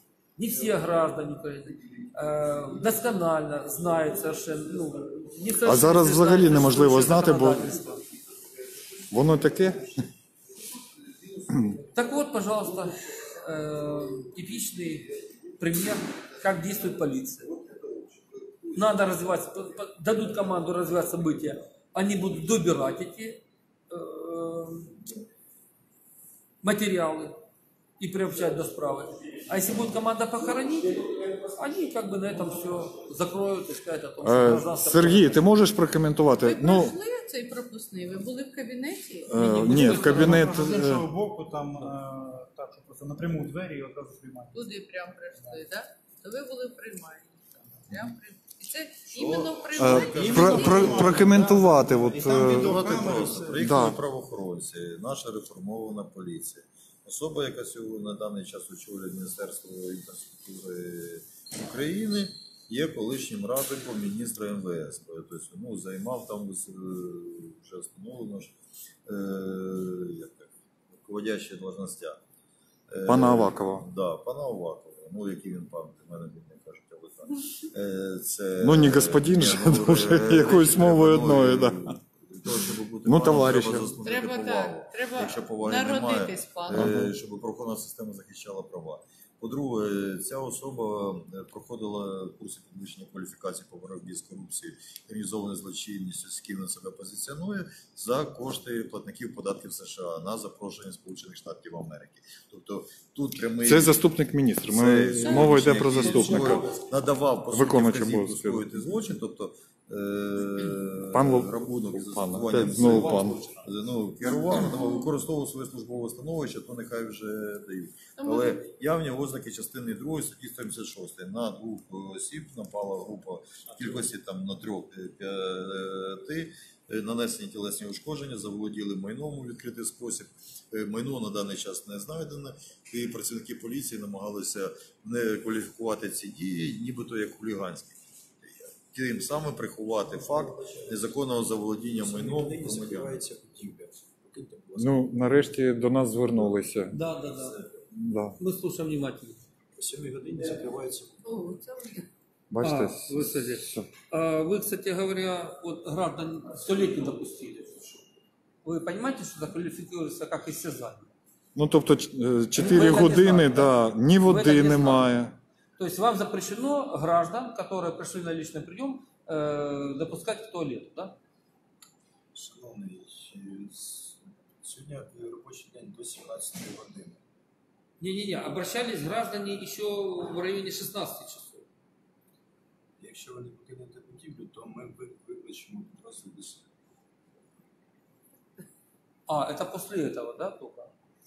не все граждане Украины э, досконально знають совершенно, ну, не совершенно зараз взагалі неможливо знати, бо-. Воно таке. Так вот, пожалуйста, э, типичный пример, как действует полиция. Надо развивать, п- п- дадут команду развивать события, они будут добирать эти э, материалы и приобщать до справы. А если будет команда похоронить, они как бы на этом все закроют и скажут о том, что э, гражданство... Сергій, ти можеш Ви прокоментувати? Э, ну, пройшли цей пропускний? Ви були в кабінеті? е, э, ні, в кабінет. З е, іншого боку, там е, так, що просто напряму у двері і одразу спіймати. Туди прям прийшли, да? То ви були в приймальні. Прям при- І це іменно в приймальні. Про, про, прокоментувати. От, І там е, відеокамери, приїхали да. правоохоронці, наша реформована поліція. Особа, яка сьогодні на даний час очолює Міністерство інфраструктури України, є колишнім радником міністра МВС. Тобто, ну, займав там е, вже встановлено ж, е, як так, руководящі должностя. Е, Пана Авакова. Да, пана Авакова. Ну, який він пан, в мене не кажуть, але так. Е, Це, Ну, не господин же, ну, дуже якоюсь мовою ну, одною, і да. Того, щоб бути Ну, паном, товариша. треба заслужити Треба повагу. так, треба Якщо поваги народитись, немає, пане. е, щоб правоохоронна система захищала права. По-друге, ця особа е, проходила курси підвищення кваліфікації по боротьбі з корупцією, організованою злочинністю, з ким себе позиціонує за кошти платників податків США на запрошення Сполучених Штатів Америки. Тобто тут прямий Це заступник міністра. Ми, це мова йде про заступника. надавав по суті Виконуючий вказівку обов'язки. скоїти злочин. Тобто Пан Лу- рахунок застосуванням опять знову сил, пан. ну, керував, надавав, використовував своє службове становище, то нехай вже дають. Ну, Але явні ознаки частини 2 статті 176 на двох осіб напала група в кількості там на трьох е, п'яти. Е, Нанесені тілесні ушкодження, заволоділи майном у відкритий спосіб. Е, Майно на даний час не знайдено, і працівники поліції намагалися не кваліфікувати ці дії, нібито як хуліганські тим саме приховати факт незаконного заволодіння майном громадян. Ну, нарешті до нас звернулися. Да, да, да. Да. Ми слухаємо внимательно. О 7 годині закривається. О. Бачите? А, вы, кстати, а, вы, кстати говоря, от граждан столетний допустили. Ви розумієте, що закваліфікується як істязання. Ну, тобто, 4 е, години, да, ні води так знали. немає. То есть вам запрещено граждан, которые пришли на личный прием, э, допускать в туалет, да? Шановний, сьогодні робочий день до 17 години. Не-не-не, обращались граждане еще в районе 16 часов. Если ви не покинете будівлю, то ми выключим підрозділ ДСНС. А, это после этого, да, только?